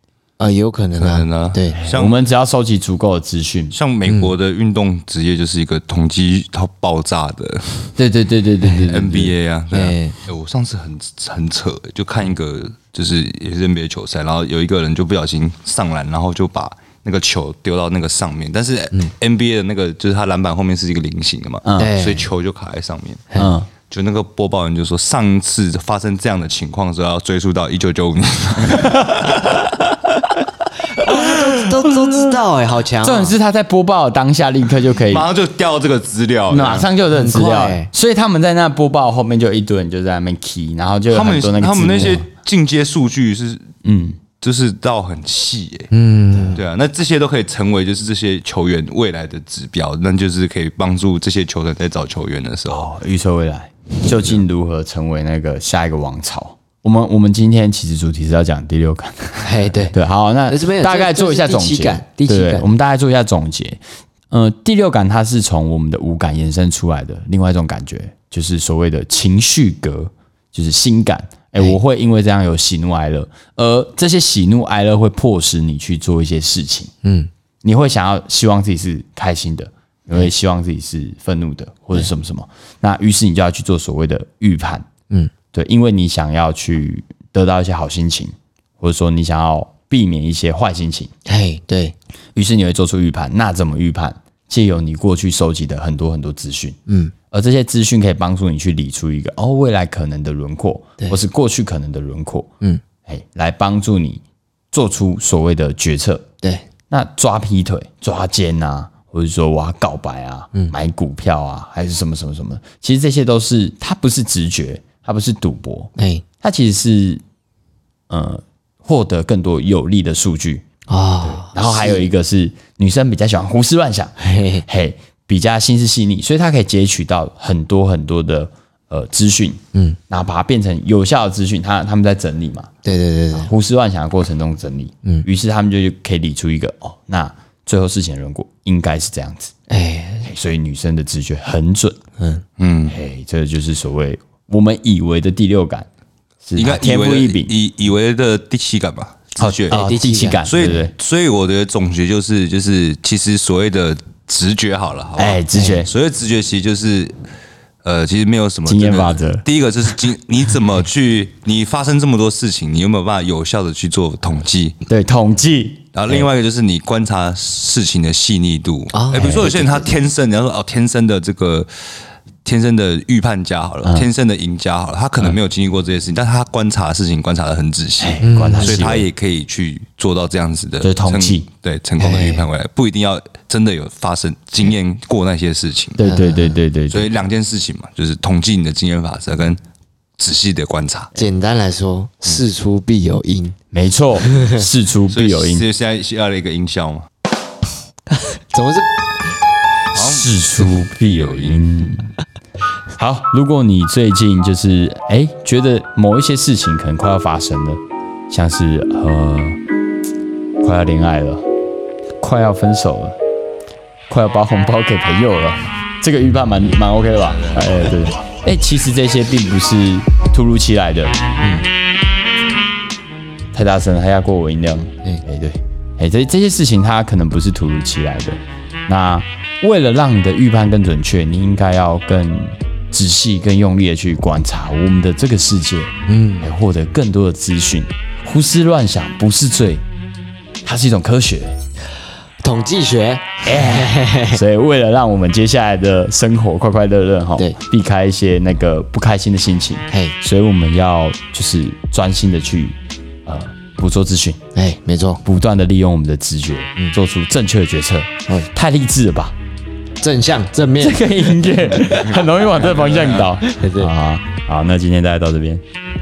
啊，有可能啊，可能啊对，像我们只要收集足够的资讯，像美国的运动职业就是一个统计到爆炸的对对对对对对嗯对 NBA 啊。对啊哎哎，我上次很很扯，就看一个就是也是 NBA 球赛，然后有一个人就不小心上篮，然后就把那个球丢到那个上面，但是 NBA 的那个就是他篮板后面是一个菱形的嘛，嗯对所以球就卡在上面。嗯，就那个播报员就说，上一次发生这样的情况的时候，要追溯到一九九五年。 都都知道哎，好强哦。重点是他在播报的当下立刻就可以。马上就调这个资料，马上就有这个资料很快欸，所以他们在那播报后面就有一堆人就在那边 key，然后就有他很多那们个他们字那幕些进阶数据是嗯，就是到很细耶、嗯，对啊，那这些都可以成为就是这些球员未来的指标，那就是可以帮助这些球员在找球员的时候，哦，预测未来究竟如何成为那个下一个王朝？我们我们今天其实主题是要讲第六感，哎，对，对，好，那那这边有大概做一下总这是第七结感，第七对感我们大概做一下总结。呃，第六感它是从我们的五感延伸出来的，另外一种感觉就是所谓的情绪格，就是心感。哎、我会因为这样有喜怒哀乐，而这些喜怒哀乐会迫使你去做一些事情。嗯，你会想要希望自己是开心的，你哎会希望自己是愤怒的，或者什么什么。那于是你就要去做所谓的预判。嗯，对，因为你想要去得到一些好心情，或者说你想要避免一些坏心情，哎，对，于是你会做出预判。那怎么预判？借由你过去收集的很多很多资讯，嗯，而这些资讯可以帮助你去理出一个哦未来可能的轮廓，或是过去可能的轮廓，嗯，哎，来帮助你做出所谓的决策。对，那抓劈腿、抓奸啊，或者说我要告白啊，买股票啊，还是什么什么什么，其实这些都是它不是直觉，它不是赌博，哎，它其实是呃获得更多有利的数据，啊，然后还有一个是女生比较喜欢胡思乱想，嘿，嘿，比较心思细腻，所以她可以截取到很多很多的呃资讯，嗯，然后把它变成有效的资讯，他他们在整理嘛，对对对对，胡思乱想的过程中整理，嗯，于是他们就可以理出一个哦，那最后事情的轮廓应该是这样子，哎，嘿所以女生的直觉很准，嗯嗯，嘿，这就是所谓我们以为的第六感，是应该它啊天赋异禀，以以为的第七感吧，直觉。啊，第七第七感，所对不以对，所以我的总结就是，就是其实所谓的直觉好了，好不好哎，直觉，所谓直觉其实就是，呃，其实没有什么经验真的法则第一个就是经，你怎么去，你发生这么多事情，你有没有办法有效的去做统计？对，统计。然后另外一个就是你观察事情的细腻度哦哎，比如说有些人他天生，你要说哦，天生的这个。天生的预判家好嗯了，天生的赢家好了，他可能没有经历过这些事情，但他观察事情观察的很仔细，嗯观察所以细微他也可以去做到这样子的就是统成计，哎对成功的预判未来，不一定要真的有发生经验过那些事情。对对对对对所对，以两件事情嘛，就是统计你的经验法则跟仔细的观察。简单来说，事出必有因，没错，事出必有因，所以现在需要了一个音效嘛？怎么是？事出必有因。好，如果你最近就是哎、觉得某一些事情可能快要发生了，像是呃，快要恋爱了，快要分手了，快要包红包给朋友了，这个预判蛮蛮 OK 的吧？哎、对，哎、其实这些并不是突如其来的，嗯，太大声了，还压过我音量，哎、对，哎、这这些事情它可能不是突如其来的，那为了让你的预判更准确，你应该要更仔细、更用力的去观察我们的这个世界，嗯，来获得更多的资讯。胡思乱想不是罪，它是一种科学。统计学，所以为了让我们接下来的生活快快乐乐哈，对避开一些那个不开心的心情，嘿，所以我们要就是专心的去呃捕捉资讯，哎，没错，不断的利用我们的直觉，做出正确的决策。嗯太励志了吧！ 正向正面，这个音乐很容易往这个方向倒。 啊对好好，好那今天大家到这边。